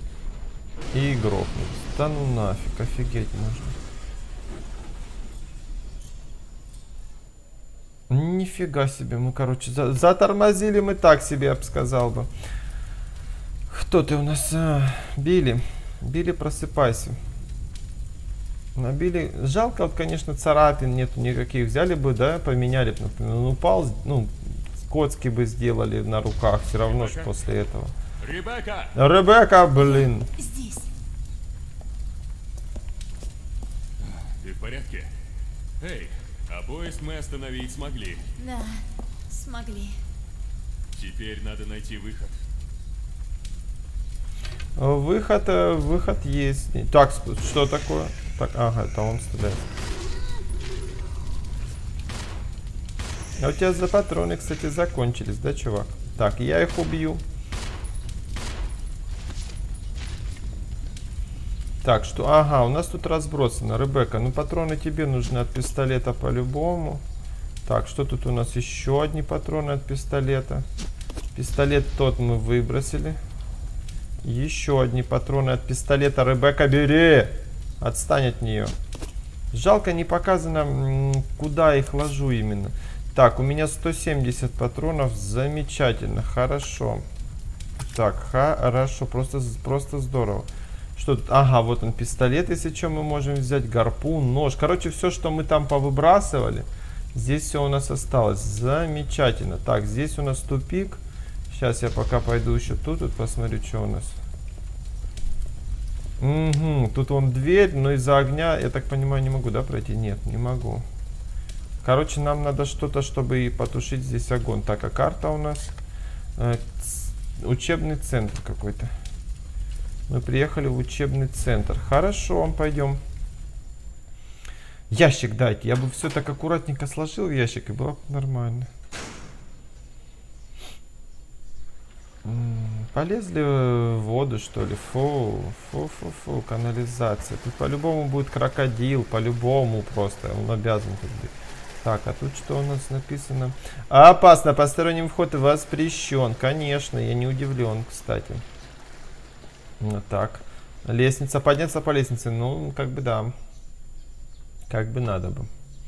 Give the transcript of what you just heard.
И грохнулись. Да ну нафиг, офигеть можно. Нифига себе, мы, короче, за затормозили мы так себе, я бы сказал бы. Кто ты у нас? А, Билли. Билли, просыпайся. Набили. Жалко, вот, конечно, царапин нету никаких. Взяли бы, да, поменяли бы, например. Он упал, ну, скотски бы сделали на руках. Все равно же после этого. Ребекка! Ребекка, блин. Здесь. Ты в порядке? Эй, А поезд мы остановить смогли. Да, смогли. Теперь надо найти выход. Выход, э, выход есть. Так, что такое? Так, ага, это он стреляет. А у тебя за патроны, кстати, закончились, да, чувак? Так, я их убью. Так, что... Ага, у нас тут разбросано. Ребекка, ну патроны тебе нужны от пистолета по-любому. Так, что тут у нас? Еще одни патроны от пистолета. Пистолет тот мы выбросили. Еще одни патроны от пистолета. Ребекка, бери! Отстань от нее. Жалко, не показано, куда их ложу именно. Так, у меня 170 патронов. Замечательно, хорошо. Так, хорошо, просто, просто здорово. Что тут? Ага, вот он пистолет, если что, мы можем взять. Гарпун, нож. Короче, все, что мы там повыбрасывали, здесь все у нас осталось. Замечательно. Так, здесь у нас тупик. Сейчас я пока пойду еще тут, тут посмотрю, что у нас. Угу, тут вон дверь, но из-за огня, я так понимаю, не могу, да, пройти? Нет, не могу. Короче, нам надо что-то, чтобы и потушить здесь огонь. Так, а карта у нас? Э, учебный центр какой-то. Мы приехали в учебный центр. Хорошо, пойдем. Ящик дайте. Я бы все так аккуратненько сложил в ящик, и было бы нормально. Полезли в воду, что ли? Фу, фу, фу, фу, канализация. Тут по-любому будет крокодил, по-любому просто. Он обязан тут быть. Так, а тут что у нас написано? Опасно, посторонним вход воспрещен. Конечно, я не удивлен, кстати. Ну так. Лестница, подняться по лестнице. Ну, как бы да. Как бы надо бы.